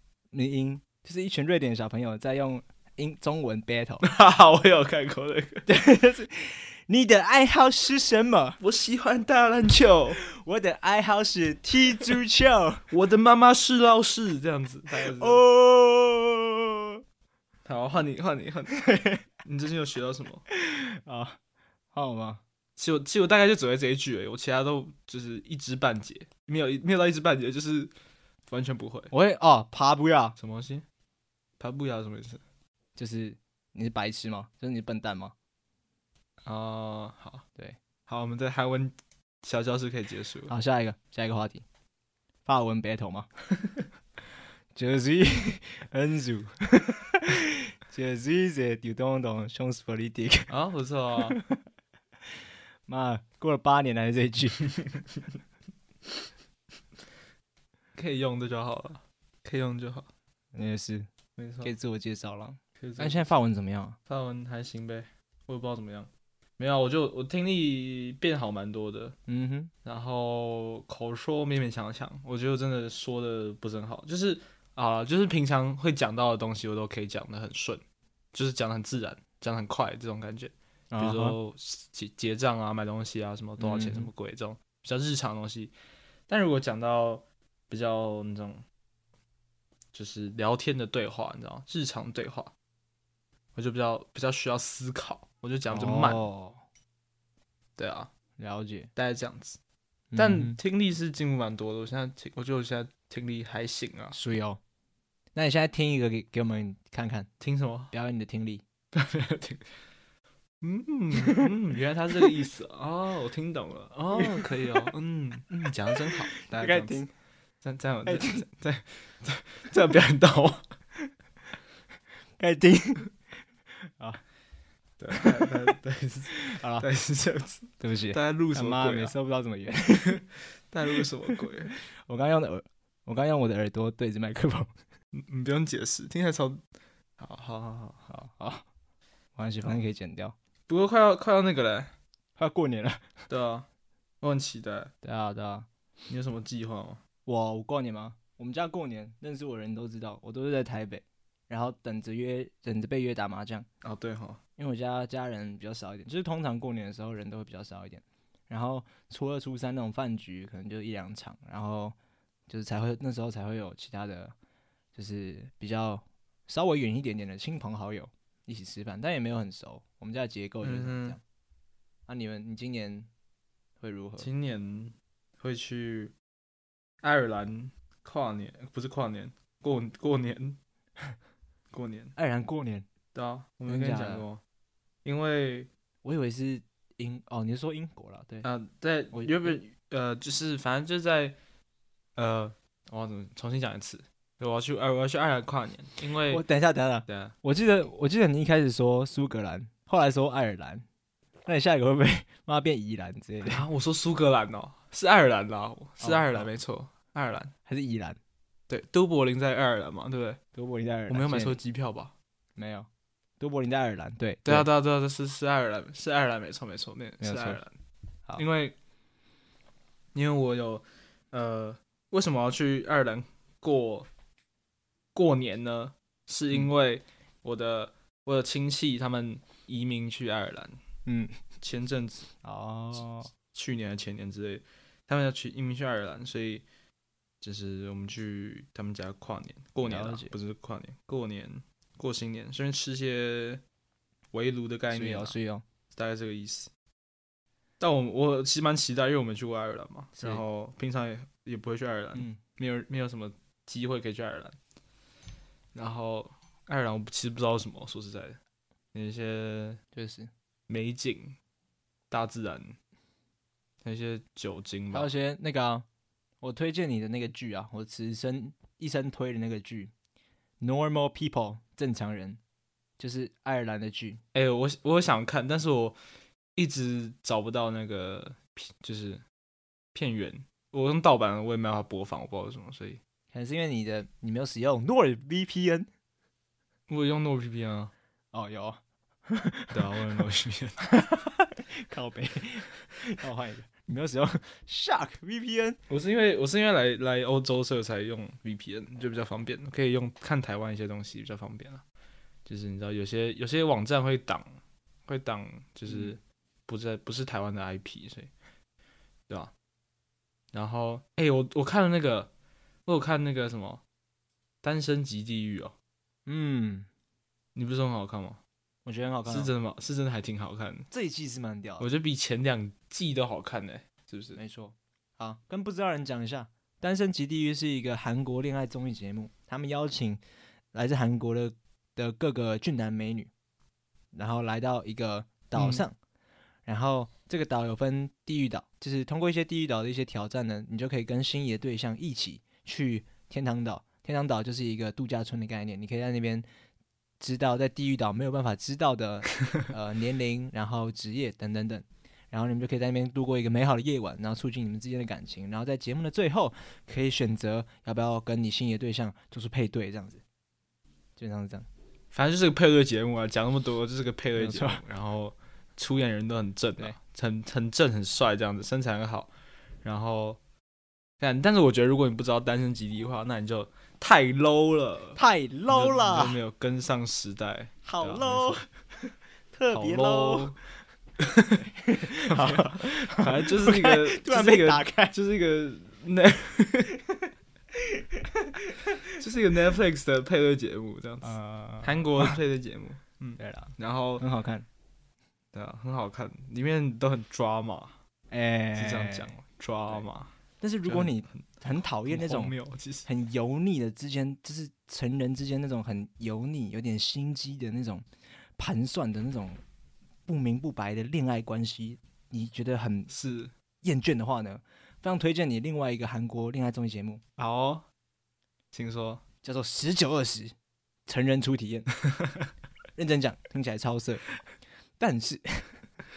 迷音，就是一群瑞典小朋友在用英中文 battle，哈哈， 我有看过那个。你的爱好是什么？我喜欢打篮球，我的爱好是踢足 球。我的妈妈是老师，这样子。哦，哦，好，换你，换你，换你。 你最近有学到什么？啊，好吗？其实我，其实我大概就只会这一句而已，我其他都就是一知半解，没有没有到一知半解，就是完全不会。我会哦，爬不要，什么东西？爬不雅什么意思？就是你是白痴吗？就是你是笨蛋吗？哦，好，对，好，我们在韩文小教室可以结束。好，下一个，下一个话题，法文 battle 吗？ 就是恩主，就是这丢东东 s h o n s p o l i t i c 啊，不错啊， 妈，过了八年还是这一句， 可以用这就好了，可以用就好，你也是没错可，以自我介绍了。可以这那、样。现在法文怎么样啊？法文还行呗，我也不知道怎么样。没有啊，我就我听力变好蛮多的，嗯哼，然后口说勉勉强强，我觉得我真的说的不是很好，就是啊，就是平常会讲到的东西，我都可以讲的很顺，就是讲的很自然，讲的很快这种感觉。比如啊哈说结结账啊、买东西啊，什么多少钱、嗯什么鬼这种比较日常的东西。但如果讲到比较那种就是聊天的对话，你知道吗日常对话，我就比较比较需要思考，我就讲得就慢，哦、对啊，了解。大概这样子。嗯但哼听力是进步蛮多的，我现在听，我觉得我现在听力还行啊。所以哦，那你现在听一个给给我们看看，听什么？ 表演你的听力。听。嗯嗯，原来他是这个意思哦，我听懂了哦，可以哦，嗯嗯，讲的真好，大家这样子。这样这样这样这样这样这样表演到我，开始听， 对对对， 是好了，对是这样 子。对不起，大家录他什么哎妈鬼每啊次？都不知道怎么圆。 大家录什么鬼啊？我刚用的耳，我刚用我的耳朵对着麦克风。你你不用解释，听起来超…… 好好好好。 好好，没关系，反正可以剪掉。不过快要快要那个嘞，快过年了，对啊，我很期待。对啊对啊。你有什么计划吗？我我过年吗？我们家过年认识我的人都知道，我都是在台北，然后等着约，等着被约打麻将。哦，对哈，因为我家家人比较少一点，就是通常过年的时候人都会比较少一点，然后初二、初三那种饭局可能就一两场，然后就是才会那时候才会有其他的，就是比较稍微远一点点的亲朋好友一起吃饭，但也没有很熟。我们家的结构就是这嗯哼样。那、啊、你们你今年会如何？今年会去爱尔兰跨年，不是跨年，过过年， 过年。爱尔兰哎过年，对啊，我没真跟你假的讲过，因为我以为是英哦，你是说英国啦？对，啊，在我原本呃，就是反正就是在呃，我要怎么重新讲一次？我要去爱，我要去爱尔兰跨年，因为我等一下，等一下，对啊，我记得我记得你一开始说苏格兰，后来说爱尔兰，那你下一个会不会妈变宜兰之类的，啊，我说苏格兰哦，是爱尔兰啦，是哦爱尔兰哦没错，爱尔兰还是宜兰？对，都柏林在爱尔兰嘛，对不对？都柏林在爱尔兰，我没有买现错在，机票吧？没有，都柏林在爱尔兰，对，对啊，，对啊，对啊，是是爱尔兰，是爱尔兰没错没错，那没有是错爱尔兰，好因为因为我有呃，为什么要去爱尔兰过过年呢？是嗯因为我的、我的亲戚他们移民去爱尔兰，嗯，前阵子哦，去年还前年之类，他们要去移民去爱尔兰，所以就是我们去他们家跨年过年了啊解，不是跨年，过年过新年，顺便吃些围炉的概所以念啊、哦，所以哦，大概这个意思。但我我其实蛮期待，因为我没去过爱尔兰嘛，是然后平常也也不会去爱尔兰，嗯，没有没有什么机会可以去爱尔兰。然后爱尔兰我其实不知道什么，说实在的，有一些确实，美景、大自然，那些酒精还吧有一。些那个啊、我推荐你的那个剧啊，我此生一生推的那个剧《Normal People》正常人，就是爱尔兰的剧，哎、我我想看，但是我一直找不到那个片就是片源，我用盗版的我也没办法播放，我不知道为什么，所以可能是因为你的你没有使用 NordVPN 我用 NordVPN 啊，哦，有哦。对啊，我用 NordVPN。靠背， 那我换一个。你没有使用 Shark VPN？我是因为我是因为来来欧洲所以才用 VPN，就比较方便，可以用看台湾一些东西比较方便啊。就是你知道有些有些网站会挡，会挡，就是嗯不在不是台湾的 IP，所以对吧？然后哎、我我看了那个，我有看那个什么《单身级地狱》哦，嗯，你不是说很好看吗？我觉得很好看、是哦。真的吗？是真的还挺好看的，这一季是蛮屌我的，觉得比前两季都好看呢、是不是？没错。好，跟不知道人讲一下，《单身即地狱》是一个韩国恋爱综艺节目，他们邀请来自韩国的的各个俊男美女，然后来到一个岛嗯上，然后这个岛有分地狱岛，就是通过一些地狱岛的一些挑战呢，你就可以跟心仪的对象一起去天堂岛。天堂岛就是一个度假村的概念，你可以在那边知道在地狱岛没有办法知道的呃年龄，然后职业等等等，然后你们就可以在那边度过一个美好的夜晚，然后促进你们之间的感情，然后在节目的最后可以选择要不要跟你心仪的对象做出配对，这样子，基本上是这样。反正就是个配对节目啊，讲那么多就是个配对节目没，然后出演人都很正对啊，很很正很帅这样子，身材很好，然后但但是我觉得如果你不知道单身极地的话，那你就太 low 了太你就 low 你就了，没有跟上时代，好对啊 low，特好别 low， low。好， 反正就是一个，突就然是一被个打开，就是一个那，就是一个 Netflix 的配对节目这样子，呃， 韩国的配对节目，啊嗯对了，然后很好看，对啊，很好看，里面都很抓马，哎、是这样讲。吗？抓马，但是如果你很讨厌那很荒种谬，其实很油腻的之间，就是成人之间那种很油腻、有点心机的那种盘算的那种不明不白的恋爱关系，你觉得很是厌倦的话呢，非常推荐你另外一个韩国恋爱综艺节目，好、哦，请说。叫做《 十九二十》，成人初体验。认真讲，听起来超色。 但是，